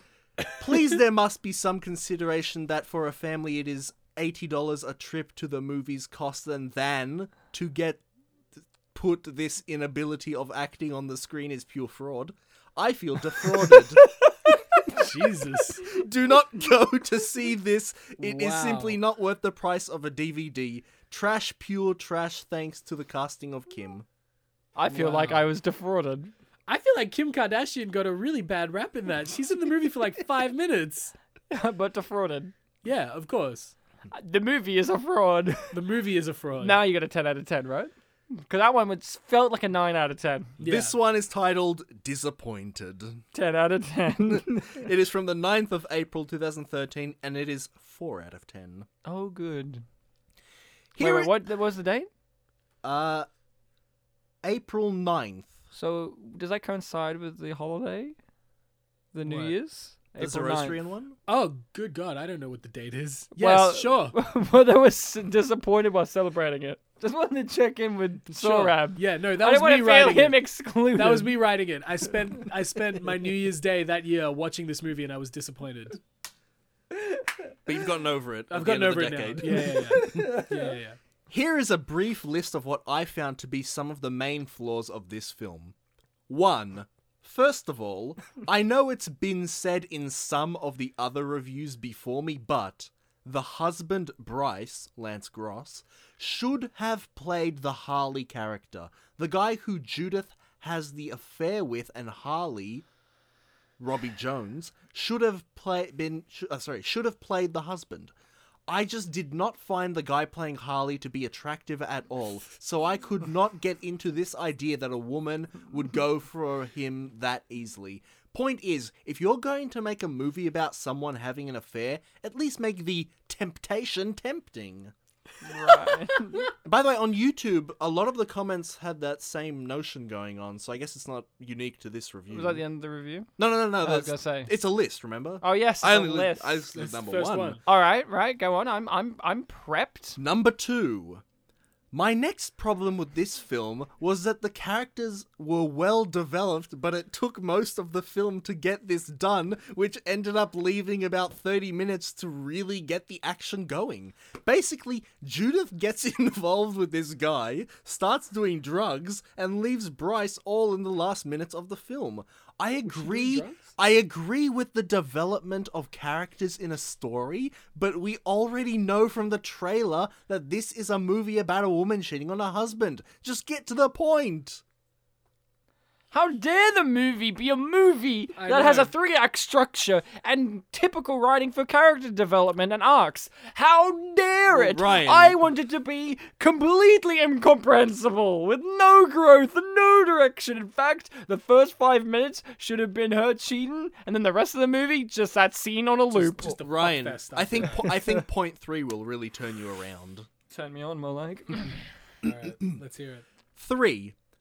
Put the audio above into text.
Please, there must be some consideration that for a family it is $80 a trip to the movies cost than than to get put this inability of acting on the screen is pure fraud. I feel defrauded. Jesus. Do not go to see this. It is Wow. simply not worth the price of a DVD. Trash, pure trash, thanks to the casting of Kim. I feel like I was defrauded. I feel like Kim Kardashian got a really bad rap in that. She's in the movie for like five minutes. but defrauded. Yeah, of course. The movie is a fraud. The movie is a fraud. now you got a 10 out of 10, right? Because that one was, felt like a 9 out of 10. Yeah. This one is titled Disappointed. 10 out of 10. It is from the 9th of April 2013 and it is 4 out of 10. oh, good. Here wait, it- wait, what, what was the date? Uh, April 9th. So does that coincide with the holiday, the New What? Year's? The April 9th. Zoroastrian one? Oh, good God. I don't know what the date is. Well- Yes, sure. well, they were s- disappointed while celebrating it. Just wanted to check in with Sure. Sorab. Yeah, no, I that was didn't want to me feel writing him it. excluded. That was me writing it. I spent I spent my New Year's Day that year watching this movie and I was disappointed. But you've gotten over it. I've at the end gotten of over the it now. decade. Yeah, yeah, yeah. yeah, yeah, yeah. Here is a brief list of what I found to be some of the main flaws of this film. 1. First of all, I know it's been said in some of the other reviews before me, but the husband, Bryce, Lance Gross, should have played the Harley character, the guy who Judith has the affair with, and Harley, Robbie Jones, should have play, been sh- uh, sorry, should have played the husband. I just did not find the guy playing Harley to be attractive at all, so I could not get into this idea that a woman would go for him that easily. Point is, if you're going to make a movie about someone having an affair, at least make the temptation tempting. Right. By the way, on YouTube, a lot of the comments had that same notion going on, so I guess it's not unique to this review. was that the end of the review? No, no, no, no. I was that's- gonna say. it's a list. Remember? Oh yes, I the only list. I just That's listed the number first one. one. All right, right, go on. I'm, I'm, I'm prepped. Number two. My next problem with this film was that the characters were well developed, but it took most of the film to get this done, which ended up leaving about 30 minutes to really get the action going. Basically, Judith gets involved with this guy, starts doing drugs, and leaves Bryce all in the last minutes of the film. I agree. I agree with the development of characters in a story, but we already know from the trailer that this is a movie about a woman cheating on her husband. Just get to the point. How dare the movie be a movie I that has a know. three act structure and typical writing for character development and arcs? How dare it! Ryan. I want it to be completely incomprehensible, with no growth and no direction. In fact, the first five minutes should have been her cheating, and then the rest of the movie just that scene on a loop. Just a Ryan, fuckfest I after think po- I think point three will really turn you around. Turn me on, more like. that. All right, let's hear it. Three.